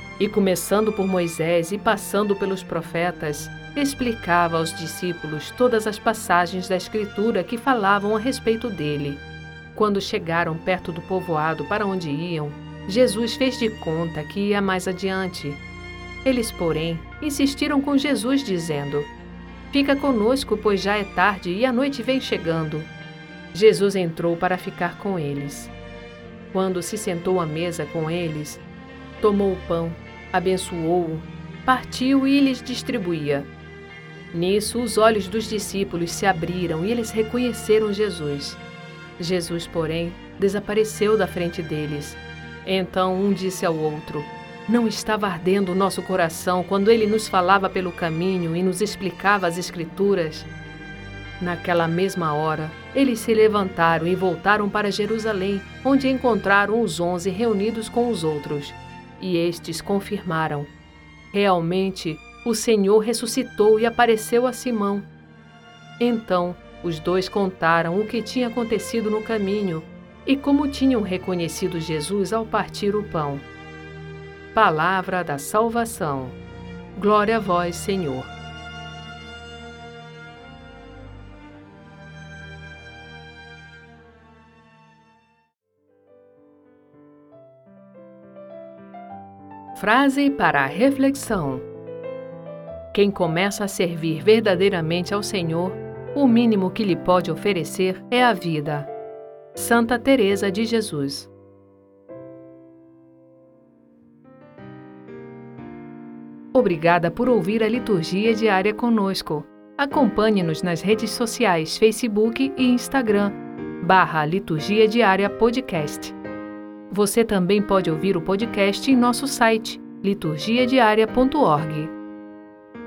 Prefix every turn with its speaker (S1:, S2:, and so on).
S1: E começando por Moisés e passando pelos profetas, explicava aos discípulos todas as passagens da Escritura que falavam a respeito dele. Quando chegaram perto do povoado para onde iam, Jesus fez de conta que ia mais adiante. Eles, porém, insistiram com Jesus, dizendo: Fica conosco, pois já é tarde e a noite vem chegando. Jesus entrou para ficar com eles. Quando se sentou à mesa com eles, tomou o pão, abençoou-o, partiu e lhes distribuía. Nisso, os olhos dos discípulos se abriram e eles reconheceram Jesus. Jesus, porém, desapareceu da frente deles. Então um disse ao outro: Não estava ardendo o nosso coração quando ele nos falava pelo caminho e nos explicava as Escrituras? Naquela mesma hora, eles se levantaram e voltaram para Jerusalém, onde encontraram os onze reunidos com os outros. E estes confirmaram: Realmente, o Senhor ressuscitou e apareceu a Simão. Então, os dois contaram o que tinha acontecido no caminho e como tinham reconhecido Jesus ao partir o pão. Palavra da salvação. Glória a vós, Senhor. Frase para a reflexão: Quem começa a servir verdadeiramente ao Senhor, o mínimo que lhe pode oferecer é a vida. Santa Teresa de Jesus. Obrigada por ouvir a liturgia diária conosco. Acompanhe-nos nas redes sociais Facebook e Instagram, barra Liturgia Diária Podcast. Você também pode ouvir o podcast em nosso site liturgiadiaria.org.